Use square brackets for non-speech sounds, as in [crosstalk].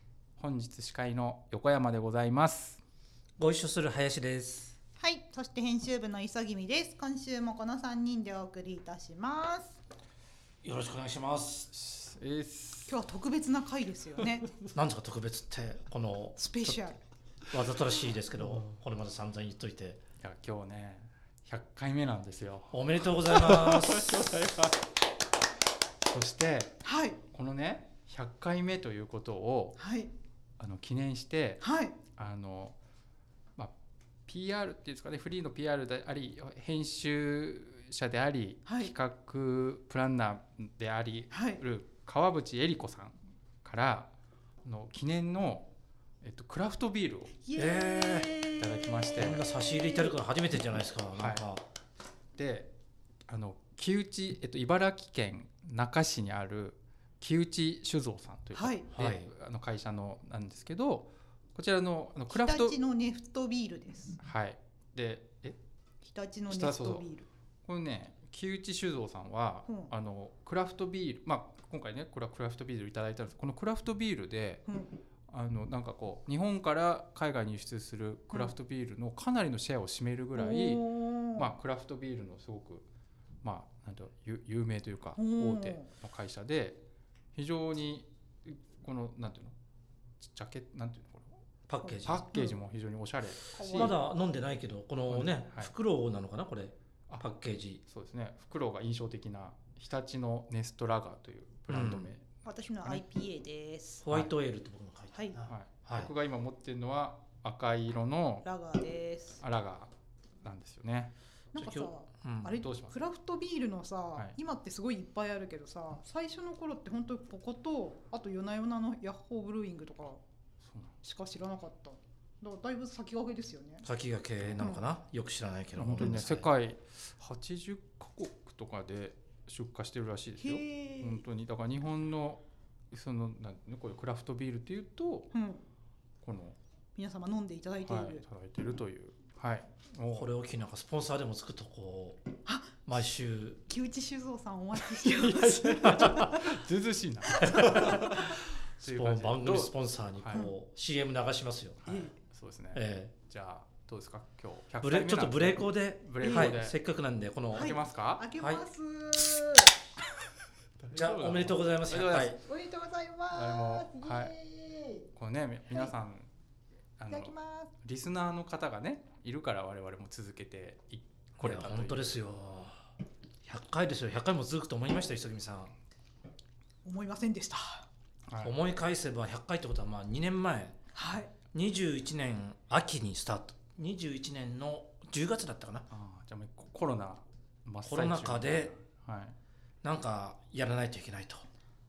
本日司会の横山でございます。ご一緒する林です。はい、そして編集部の磯君です。今週もこの三人でお送りいたします。よろしくお願いします。えー今日は特別な回ですよ [laughs] ね。なんですか特別ってこのスペシャル。わざとらしいですけど、これまで散々言っといていや今日ね100回目なんですよ。おめでとうござい [laughs] ます。そしてはい、このね100回目ということをはい、あの記念してはい、あの、まあ、PR っていうんですかねフリーの PR であり編集者であり、はい企画プランナーでありはい。る川淵恵理子さんからあの記念の、えっと、クラフトビールをイエーイいただきましてこんな差し入れいただくの初めてじゃないですか。なんか、であの木内、えっと、茨城県那珂市にある木内酒造さんということはで、い。はいあの会社のなんですけどこちらのあのク日ラフト立のネフトビールです。はいでえ日立のネフトビール。このね木内酒造さんは、うんあのクラフトビール、まあ、今回ねこれはクラフトビールいただいたんですこのクラフトビールでうん、あのなんかこう日本から海外に輸出するクラフトビールのかなりのシェアを占めるぐらい、おーまあ、クラフトビールのすごく、まあ、なんていうのゆ有名というかおー大手の会社で非常にこのなんていうのジャケなんていうのこれパッケージ。パッケージも非常におしゃれだし、まだ飲んでないけどこのね、はい袋なのかなこれあパッケージ。そうですねフクロウが印象的な日立のネストラガーというブランド名、う私の IPA です。ホワイトエールって僕も書いてるな。はいはい。僕が今持ってるのは赤色のラガーです。アラガーなんですよね。なんかじさゃあ、うんあれどうしますクラフトビールのさ、い今ってすごいいっぱいあるけどさ最初の頃って本当にこことあと夜な夜なのヤッホーブルーイングとかそうしか知らなかっただからだいぶ先駆けですよね先駆けなのかな、よく知らないけど。本当にね世ごめんなさ界い80カ国とかで出荷してるらしいですよ。へえ、本当にだから日本のそのなんていうのこういうクラフトビールっていうとうん、この皆様飲んでいただいていはいる、いただいてるというはい。これを機になんかスポンサーでもつくとこう毎 [laughs] 週木内酒造さんお待ちして [laughs] ますずうずうしいな。といスうポ感ンじで番どう組スポンサーにこう、は CM 流しますよ。はい、そうですね。えじゃあどうですか今日えブレちょっとブレーコーででブレーコはーいで、せっかくなんでこの、開けますか。開けます、じゃあおめでとうございます。おめでとうございはいおめでとうございますどうもはいイエーイこうねみ皆さん、あいたのだきますリスナーの方がねいるから我々も続けていここれれたという本当ですよ。100回ですよ。100回も続くと思いましたよ、磯君さん。思いませんでしたはい、思い返せば100回ってことはまあ2年前、はい21年秋にスタート。21年の10月だったかな。あーじゃあもうココロナ真っ最中コロナ禍ではいなんかやらないといけないと。